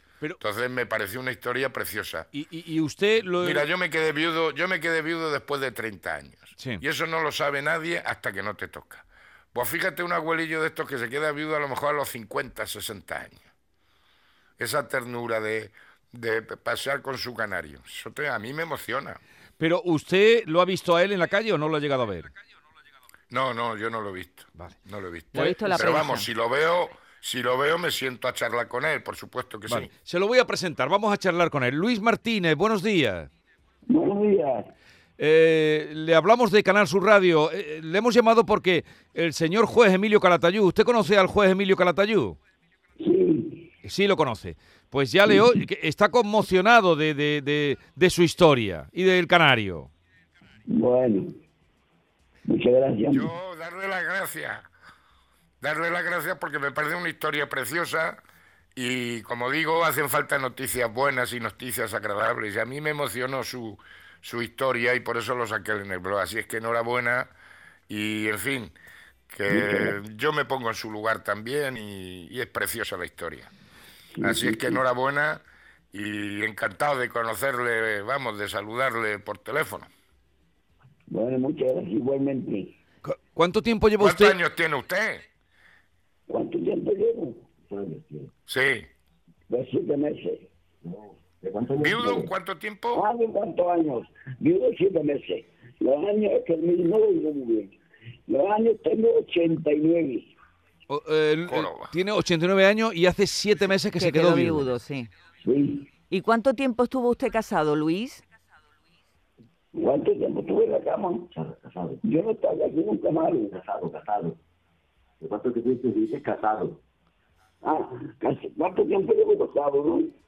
Pero, Entonces me pareció una historia preciosa. y, y- y usted lo. Mira, yo me quedé viudo, yo me quedé viudo después de 30 años. Sí. Y eso no lo sabe nadie hasta que no te toca. Pues fíjate un abuelillo de estos que se queda viudo a lo mejor a los 50, 60 años. Esa ternura de, de pasear con su canario. Eso te- a mí me emociona. Pero usted lo ha visto a él en la calle o no lo ha llegado a ver. No, no, yo no lo he visto. Vale. No lo he visto. Lo ha visto la Pero prensa. vamos, si lo veo, si lo veo me siento a charlar con él, por supuesto que Vale. sí. Se lo voy a presentar. Vamos a charlar con él. Luis Martínez, buenos días. Buenos días. Eh, le hablamos de Canal Sur Radio. Eh, eh, le hemos llamado porque el señor juez Emilio Calatayú. ¿Usted conoce al juez Emilio Calatayú? Sí, Sí, lo conoce. Pues ya leo que está conmocionado de, de- de- de su historia y del canario. bueno. Muchas gracias. Yo darle las gracias. Darle las gracias porque me parece una historia preciosa y, como digo, hacen falta noticias buenas y noticias agradables. Y a mí me emocionó su, su historia y por eso lo saqué en el blog. Así es que enhorabuena y, en fin, que yo me pongo en su lugar también y, y es preciosa la historia. Así es que enhorabuena y encantado de conocerle, vamos, de saludarle por teléfono. Bueno, muchas gracias igualmente. Cu- ¿Cuánto tiempo lleva ¿Cuántos usted? años tiene usted? ¿Cuánto tiempo llevo? Sí. De siete meses. ¿Viudo? ¿Cuánto tiempo? Este, Ah, ¿de cuántos años? Vivo siete meses. Los años es que el mismo no vivo muy bien. Los años tengo 89. O- eh, el- Córdoba. tiene 89 años y hace 7 meses que, se quedó, viudo. sí. Sí. ¿Y cuánto tiempo estuvo usted casado, Luis? ¿Cuánto tiempo tuve en la cama? Yo no estaba aquí nunca malo. Casado, casado. ¿De cuánto que dices? Dices casado. Ah, casi- ¿cuánto tiempo llevo casado, no?